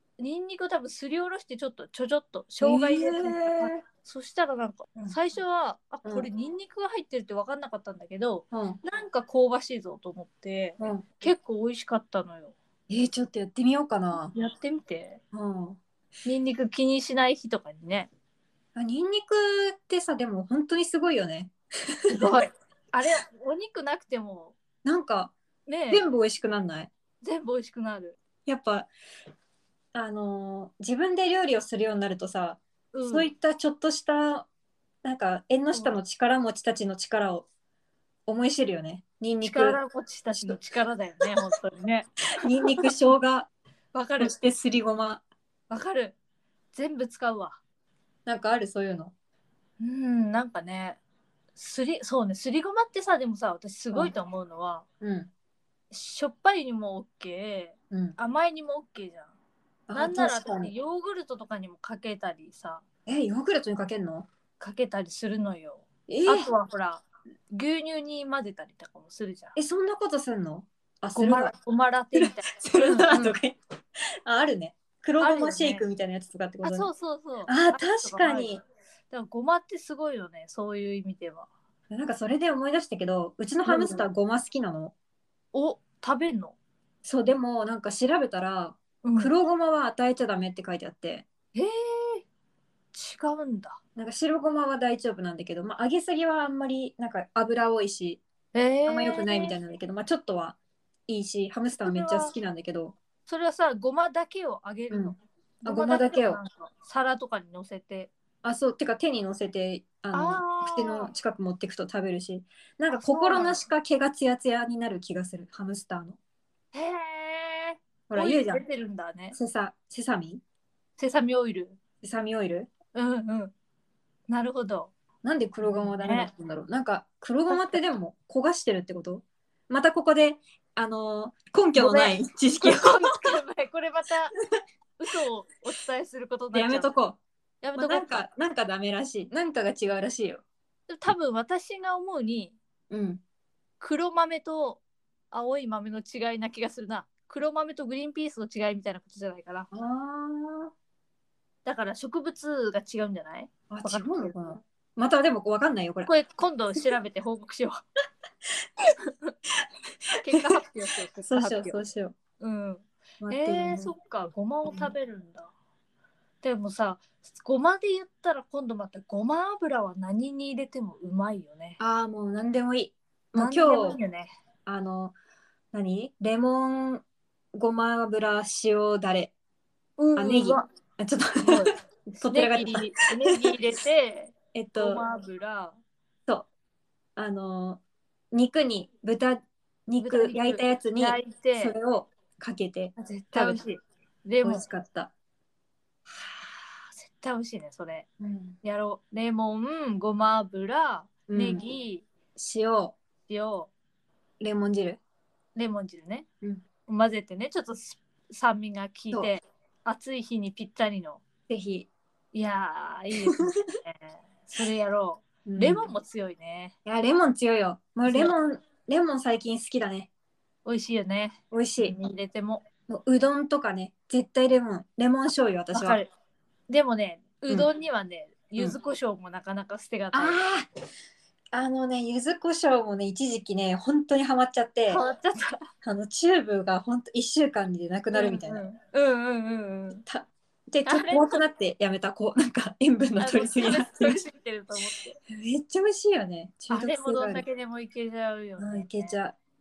ニンニク多分すりおろしてちょっとちょちょっと生姜入れて、えそしたらなんかうん最初は、うんあこれニンニクが入ってるって分かんなかったんだけどーうんなんか香ばしいぞと思ってうん、結構美味しかったのよえー、ちょっとやってみようかな、やってみてうん、ニンニク気にしない日とかにねあニンニクってさでも本当にすごいよねすご いあれお肉なくてもなんかね全部美味しくなんない全部美味しくなる、やっぱあのー自分で料理をするようになるとさ、うん、そういったちょっとしたなんか縁の下の力持ちたちの力を思い知るよねニンニク力持ちたちの力だよね本当にね ニンニク生姜わかるそしてすりごまわかる全部使うわなんかあるそういうのうんなんかねすりそうねすりごまってさでもさ私すごいと思うのは、うんしょっぱいにも OK うん甘いにも OK じゃんあなんなら確か私にヨーグルトとかにもかけたりさえヨーグルトにかけんのかけたりするのよえあとはほら牛乳に混ぜたりとかもするじゃんえそんなことすんのあすごるまわらごまラテみ たいするななうんとか言ってああるね黒あごるよまねシェイクみたいなやつとかってこあとそうそうそうあとも確かにでもごまってすごいよねそういう意味ではなんかそれで思い出したけどうちのハムスターごま好きなのお食べんの、そうでもなんか調べたらうん黒ごまは与えちゃダメって書いてあってへえ違うんだなんか白ごまは大丈夫なんだけど、まあ、揚げすぎはあんまりなんか油多いしえあんま良くないみたいななんだけど、まあ、ちょっとはいいしハムスターめっちゃ好きなんだけどそれはさごまだけをあげるの、あごまだけをなんか皿とかにのせてあそうてか手にのせてあのあー口の近く持ってくと食べるしなんかあそうなんだ心なしか毛がツヤツヤになる気がするハムスターのへえほら言うじゃ出んてるんだねセサセサミンセサミオイルセサミオイルうんうんなる ほどなんで黒ごまはダメだったんだろう、なんか黒ごまってでも焦がしてるってことまたここであのー根拠のない知識をこれまた嘘をお伝えすることになっちゃやうめとこやう、めまあとこうなんかなんかダメらしいなんかが違うらしいよ多分私が思うにうん黒豆と青い豆の違いな気がするな黒豆とグリーンピースの違いみたいなことじゃないかなあだから植物が違うんじゃないーあか違るうのかなまたでもわかんないよこれこれ今度調べて報告しよ う結果発表しよう結そ果うしよう発表そうしようんう待ってよえねー、そっかごまを食べるんだ、でもさごまで言ったら今度またごま油は何に入れてもうまいよね。ああ、もう何でもいい。もう何でも今い日い、よねあの、何レモン、ごま油、塩だれ。うんあ、ネギうわあちょっすと、ごい とっネてなかっギた。入れネギ入れてえっ ごと、ま油そう。あの、肉に、豚肉豚肉焼いたやつに、焼いそてれをかけて、絶対美味しい。レ美モン味しかった。絶対美味しいねそれ。うん。やろうレモンごま油ネギ、塩、塩レモン汁。レモン汁ね、うん混ぜてねちょっとす酸味が効いそうて暑い日にぴったりのぜひ。いや ーいいですねそれやろうんうレモンも強いね、いや、レモン強いよ。もう強いレモン、レモン最近好きだね。美味しいよね美味しい。入れてももううどんとかね、絶対レモン、レモン醤油、わ私かは。るでもねうんうどんにはね、柚子胡椒もなかなか捨てがたい、ああ、あのね、柚子胡椒もね、一時期ね、本当にハマっちゃって変、わっちゃったあのチューブが本当一週間でなくなるみたいな。うんうんうんうんたで、ちょあっとれ怖くなってやめた、こう、 なんか塩分あのの取りすぎになって。 取りすぎてると思ってめっちゃ美味しいよね。 中あ毒れ性もどんがあだる。けでもいけちゃうようね、ん、いけちゃう。